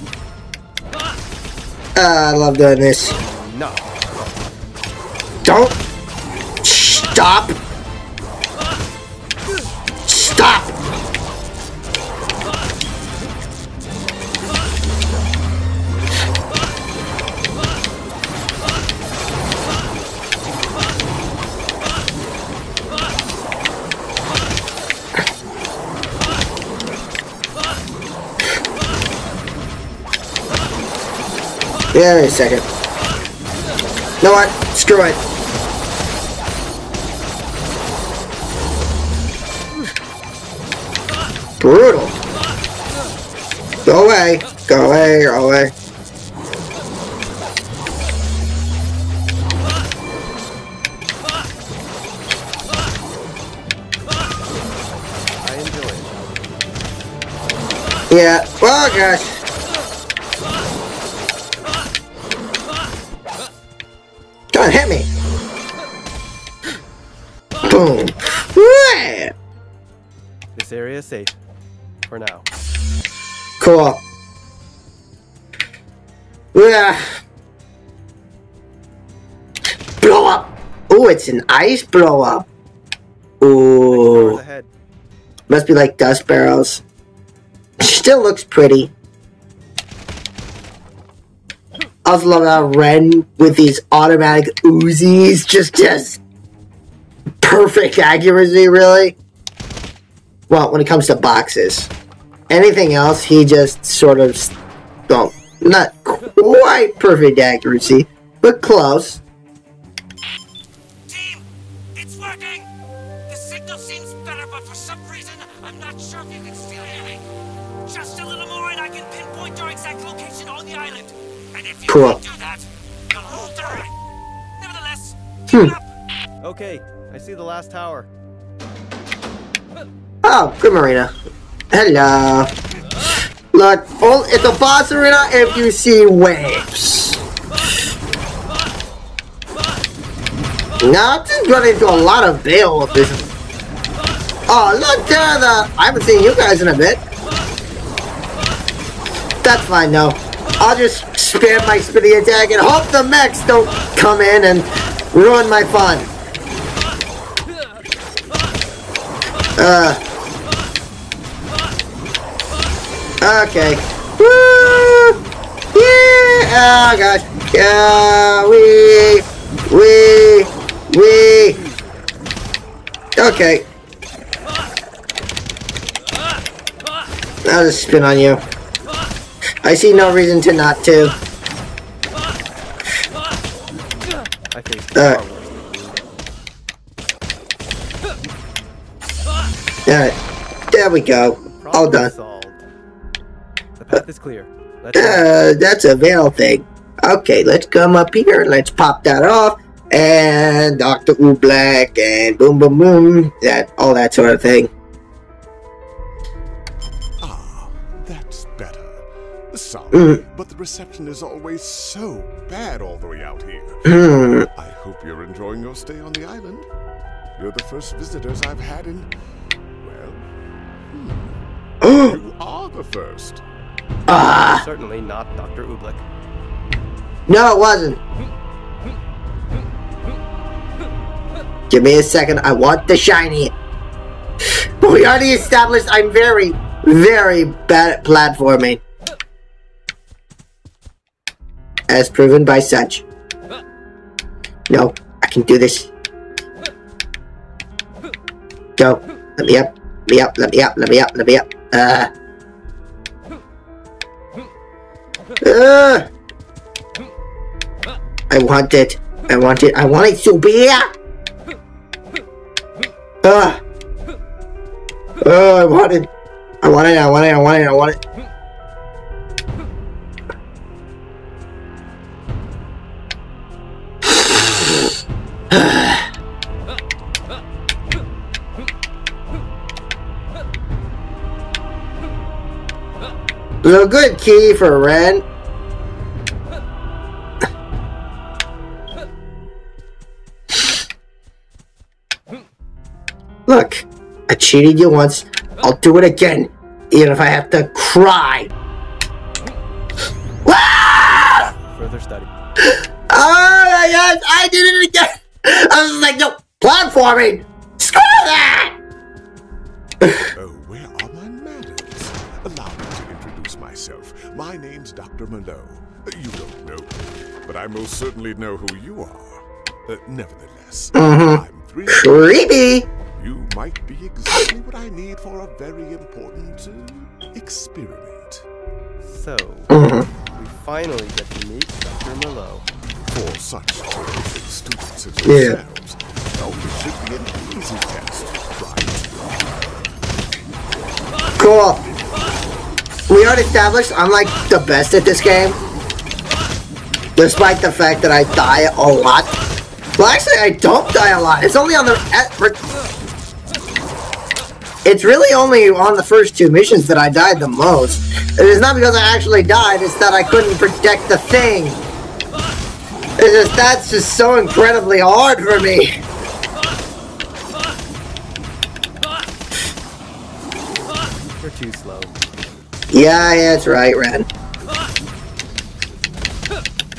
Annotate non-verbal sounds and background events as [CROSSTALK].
Uh, I love doing this. No. Don't stop. Stop. Yeah, wait a second. You know what? Screw it. Brutal. Go away. Go away. Go away. Yeah. Oh gosh. Don't hit me. Boom. This area is safe. For now. Cool. Yeah. Blow up. Ooh, it's an ice blow up. Ooh. Must be like dust barrels. Still looks pretty. Also love how Ren with these automatic Uzis just has perfect accuracy, really. Well, when it comes to boxes. Anything else, he just sort of, well, not quite perfect accuracy, but close. Cool. can do that, you'll hold direct. Nevertheless, Hmm. keep it up. Okay, I see the last tower. Oh, good Marina. Hello. Look, oh, it's a boss arena if you see waves. Now, I'm just running into a lot of Beowolfs. Oh, look, there are the... I haven't seen you guys in a bit. That's fine, though. I'll just spam my spinning attack and hope the mechs don't come in and ruin my fun. Uh... Okay. Woo! Yeah! Oh gosh. Yeah, we, we, we. Okay. I'll just spin on you. I see no reason to not to. I think. Uh. There we go. All done. Solved. The path is clear. Let's go. Uh, that's a veil thing. Okay, let's come up here and let's pop that off. And Dr. Oobleck and boom boom boom. That all that sort of thing. Sorry, but the reception is always so bad all the way out here. Hmm. I hope you're enjoying your stay on the island. You're the first visitors I've had in. Well, hmm. [GASPS] you are the first. Ah, Certainly not Dr. Oobleck. no, it wasn't. Give me a second. I want the shiny. We already established I'm very, very bad at platforming. As proven by such. No, I can do this. Go. Let me up. Let me up. Let me up. Let me up. Let me up. Uh. Uh. I want it. I want it. I want it so bad. Uh. Oh, I want it. I want it. I want it. I want it. I want it. A good key for Ren. Look, I cheated you once. I'll do it again, even if I have to cry. Ah! Further study. Oh my gosh, I did it again! I was like, no, platforming! Screw that! Oh, where are my manners? Allow me to introduce myself. My name's Dr. Merlot. You don't know me, but I most certainly know who you are. Uh, nevertheless, I'm thrilled. Creepy! You might be exactly what I need for a very important uh, experiment. So, Mm-hmm. we finally get to meet Dr. Merlot. For such terrific students as Yeah. yourselves, oh, it should be an easy test, right? Cool. We already established I'm like the best at this game. Despite the fact that I die a lot. Well, actually, I don't die a lot. It's only on the... It's really only on the first two missions that I died the most. It is not because I actually died, it's that I couldn't protect the thing. It's just, that's just so incredibly hard for me. You're too slow. Yeah, yeah, that's right, Ren.